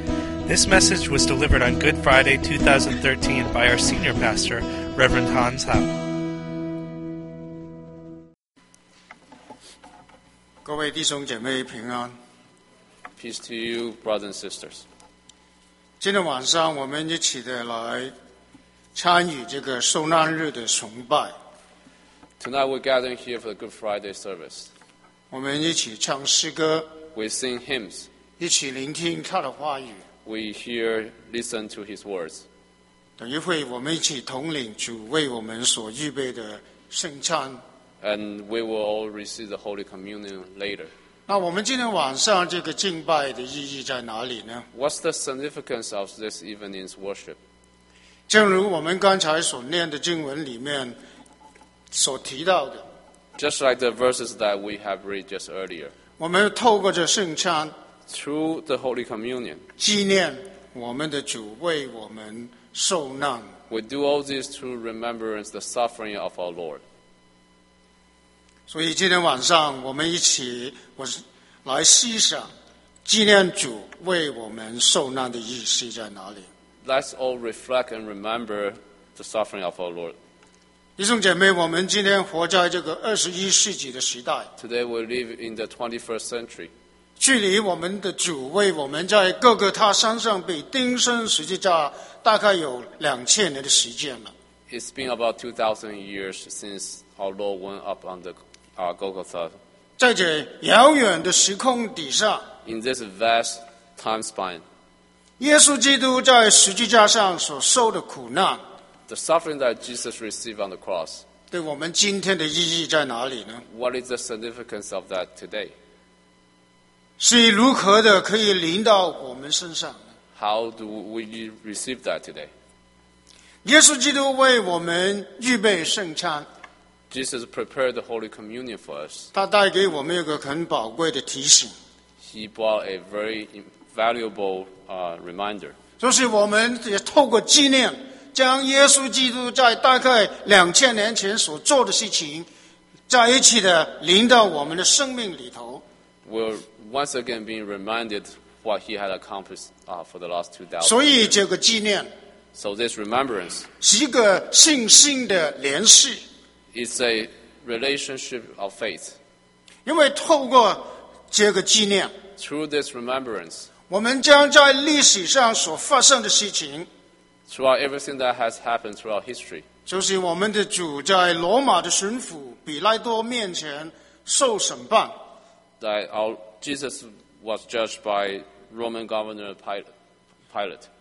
This message was delivered on Good Friday 2013 by our senior pastor, Reverend Hans Howe. 各位弟兄姐妹平安。 Peace to you, brothers and sisters. 今天晚上我们一起的来参与这个受难日的崇拜， Tonight we're gathering here for the Good Friday service. 我们一起唱诗歌， We sing hymns. 一起聆听他的话语。 We hear, listen to his words. 等一会，我们一起统领主为我们所预备的圣餐。 And we will all receive the Holy Communion later. 那我们今天晚上这个敬拜的意义在哪里呢？ What's the significance of this evening's worship? 正如我们刚才所念的经文里面所提到的， Just like the verses that we have read just earlier. 我们透过这圣餐 Through the Holy Communion, 纪念我们的主为我们受难。 we do all this to remembrance the suffering of our Lord. 所以今天晚上我们一起，我是来欣赏纪念主为我们受难的意思在哪里。 Let's all reflect and remember the suffering of our Lord. 弟兄姐妹，我们今天活在这个二十一世纪的时代， Today we live in the 21st century. 距离我们的主为我们在各个他山上被钉身十字架，大概有两千年的时间了。 It's been about 2,000 years since our Lord went up on the uh, Golgotha. 在这遥远的时空底下， In this vast time span, 耶稣基督在十字架上所受的苦难， the suffering that Jesus received on the cross, 对我们今天的意义在哪里呢？ what is the significance of that today? 是如何的可以临到我们身上？ How do we receive that today? 耶稣基督为我们预备圣餐， Jesus prepared the Holy Communion for us. 他带给我们一个很宝贵的提醒， He brought a very valuable uh, reminder. 就是我们也透过纪念，将耶稣基督在大概两千年前所做的事情，在一起的临到我们的生命里头， We're once again being reminded what he had accomplished uh, for the last 2,000所以 years. 这个纪念 So this remembrance 是一个信心的联系， It's a relationship of faith. 因为透过这个纪念， Through this remembrance, 我们将在历史上所发生的事情。 throughout everything that has happened throughout history, 就是我们的主在罗马的巡抚比拉多面前受审判， that our Jesus was judged by Roman governor Pil- Pilate,